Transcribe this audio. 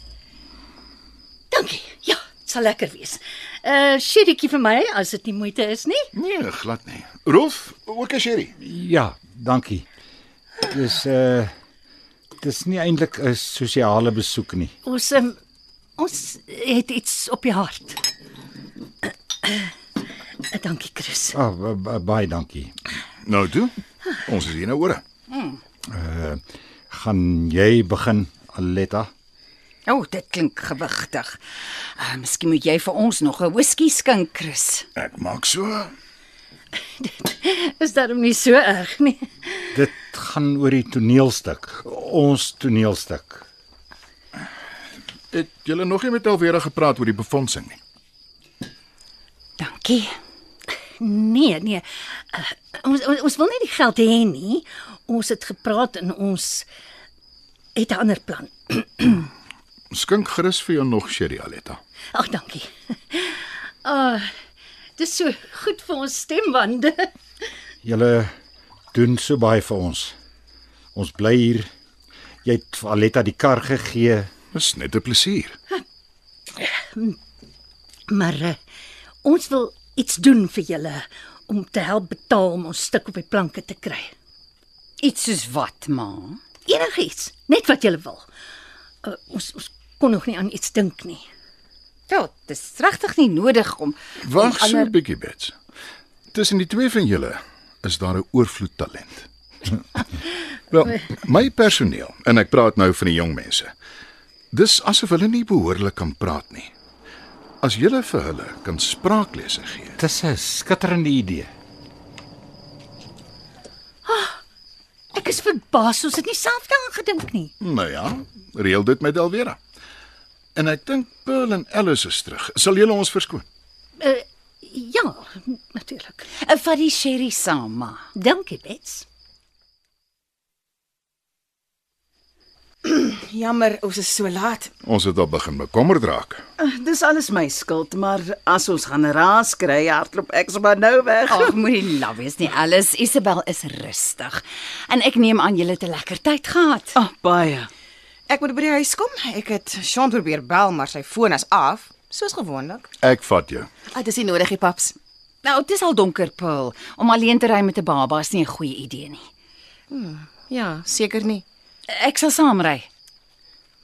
Dankie. Ja, dit sal lekker wees. 'n uh, Sherrytjie vir my as dit nie moeite is nie. Nee, glad nie. Rolf, ook 'n sherry. Ja, dankie. Dis eh uh, dis nie eintlik 'n sosiale besoek nie. Ons um, ons het iets op die hart. Uh, dankie Chris. Ah, ba- ba- baie dankie. Nou toe. Ons is hier nou ore. Gaan jy begin, Aletta? O, oh, dit klink gewigtig. Uh, miskien moet jy vir ons nog 'n whisky skink, Chris. Ek maak so. Is daarom nie so erg nie. Dit gaan oor die toneelstuk, ons toneelstuk. Het julle nog nie met Alvera gepraat oor die befondsing nie? Dankie. Nee, nee. Uh, ons, ons ons wil nie die geld hê nie. Ons het gepraat en ons het 'n ander plan. Skink gerus vir jou nog sherry, Aletta. Ag, dankie. Ah, uh, dis so goed vir ons stemwande. Julle doen so baie vir ons. Ons bly hier. Jy het vir Aletta die kar gegee. Dis net 'n plesier. Maar uh, ons wil iets doen vir julle om te help betaal om ons stuk op die planke te kry. Iets soos wat, ma? Enigiets, net wat jy wil. Uh, ons ons kon nog nie aan iets dink nie. Ja, dit is regtig nie nodig om Wag so 'n bietjie, Bets. Tussen die twee van julle is daar 'n oorvloed talent. Wel, my personeel en ek praat nou van die jong mense. Dis asof hulle nie behoorlik kan praat nie. As julle vir hulle kan spraaklesse gee. Dis 'n skitterende idee. Ek is verbaas ons het nie self daaraan gedink nie. Nou ja, reël dit met Alvera. En ek dink Pearl en Alice is terug. Sal julle ons verskoon? Uh, ja, natuurlik. Eh, vat die sherry saam, ma. Dankie, Bets. Jammer, ons is so laat. Ons het al begin bekommerd raak. Eh, Dis alles my skuld, maar as ons gaan raas kry, hardloop ek sommer nou weg. Ag, moenie laf wees nie. Alles Isabel is rustig. En ek neem aan julle het 'n lekker tyd gehad. Ag, baie. Ek moet by die huis kom. Ek het Sean probeer bel, maar sy foon is af, soos gewoonlik. Ek vat jou. Ah, dis nie nodig, die paps. Nou, dit is al donker, Paul. Om alleen te ry met 'n baba is nie 'n goeie idee nie. Ja, seker nie. Ek sal saamry.